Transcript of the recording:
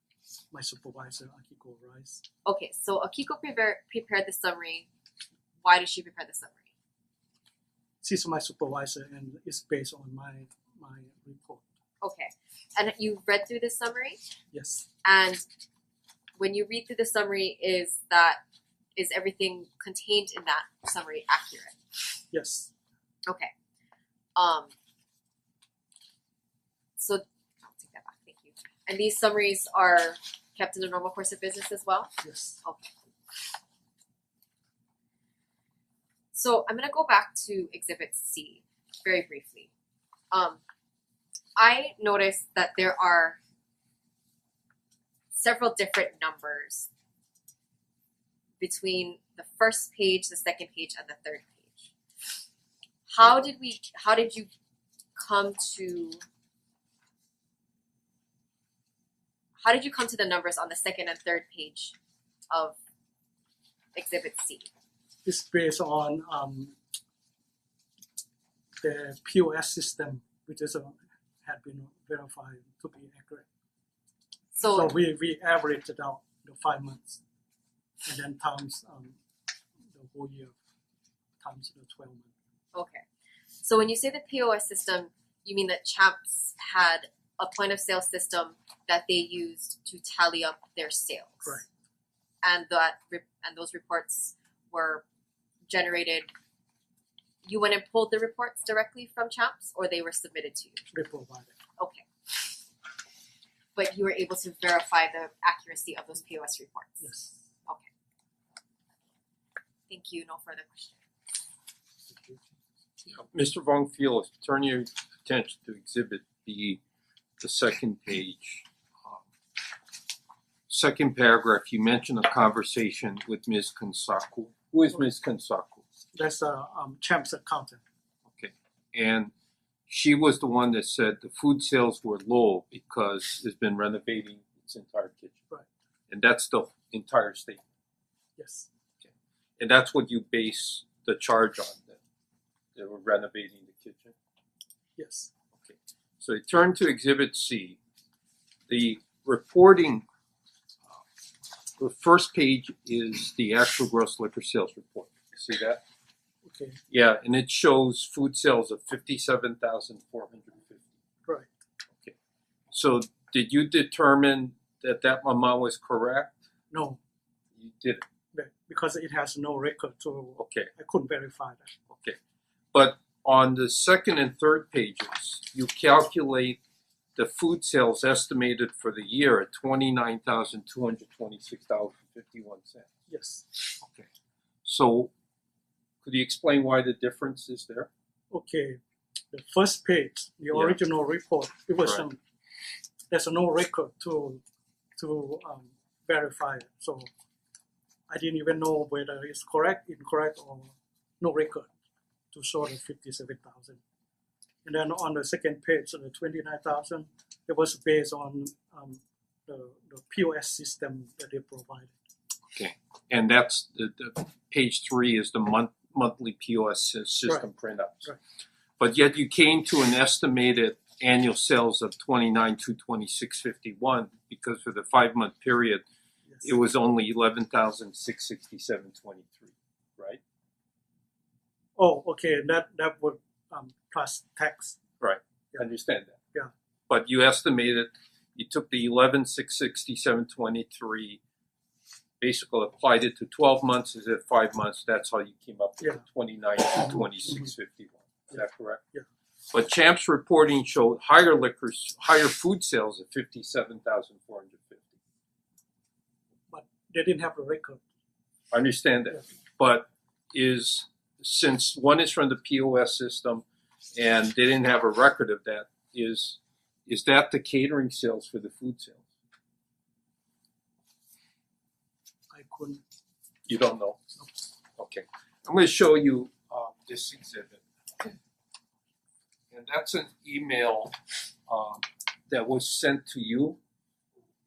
my supervisor Akiko Rice. Okay, so Akiko prepared prepared the summary. Why did she prepare the summary? She's my supervisor and it's based on my my report. Okay, and you read through the summary, Yes, and when you read through the summary, is that is everything contained in that summary accurate? yes, Okay. Um. So, I'll take that back. Thank you. And these summaries are kept in the normal course of business as well. yes. So I'm gonna go back to Exhibit C very briefly. Um, I noticed that there are several different numbers between the first page, the second page, and the third page. How did we? How did you come to? How did you come to the numbers on the second and third page of Exhibit C? It's based on um the POS system which is uh, had been verified to be accurate. So we we averaged it out the five months and then times um the whole year times the twelve months. Okay. So when you say the POS system, you mean that Champs had a point of sale system that they used to tally up their sales. Correct. And that re- and those reports were generated you went and pulled the reports directly from Champs or they were submitted to you. They provided. Okay. But you were able to verify the accuracy of those POS reports. Yes. Thank you. No further questions. Mr. Von Fiel, turn your attention to exhibit B, the second page. um, Second paragraph, you mention a conversation with Ms. Kansaku. Who is Ms. Kansaku? That's a um Champ's accountant. Okay, and she was the one that said the food sales were low because it's been renovating its entire kitchen. Right. And that's the entire statement, Yes. and that's what you base the charge on, that they were renovating the kitchen? Yes. Okay, so we turn to exhibit C. The reporting, uh, the first page is the actual gross liquor sales report. You See that? Okay. Yeah, and it shows food sales of fifty-seven thousand four hundred fifty. Right. Okay, so did you determine that that amount was correct? No, You did, it. be- because it has no record to okay. I couldn't verify that. Okay, but on the second and third pages, you calculate the food sales estimated for the year at twenty-nine thousand two hundred twenty-six dollars fifty-one cent. Yes. Okay. So, could you explain why the difference is there? Okay. The first page, the Yeah. original report, it was Correct. um there's no record to to um verify it. So I didn't even know whether it's correct, incorrect or no record to show the fifty seven thousand. And then on the second page, the twenty nine thousand, it was based on um the the POS system that they provided. And that's the, the page three is the month, monthly POS sy- system printouts. Right. But yet you came to an estimated annual sales of twenty-nine two twenty-six fifty-one because for the five-month period, Yes. it was only eleven thousand six sixty seven twenty three, right? Oh, okay, that that would um plus tax, Yeah. I Understand that? Yeah. But you estimated, you took the eleven six sixty seven twenty three, basically applied it to twelve months, is it five months, that's how you came up with Yeah. the twenty nine to twenty six fifty one, is that correct? Yeah. But Champ's reporting showed higher liquors, higher food sales of fifty seven thousand four hundred fifty. they didn't have a record. I understand that, but is, since one is from the POS system and they didn't have a record of that, is, is that the catering sales for the food sales? I couldn't, You don't know? Okay, I'm gonna show you um this exhibit. And that's an email um that was sent to you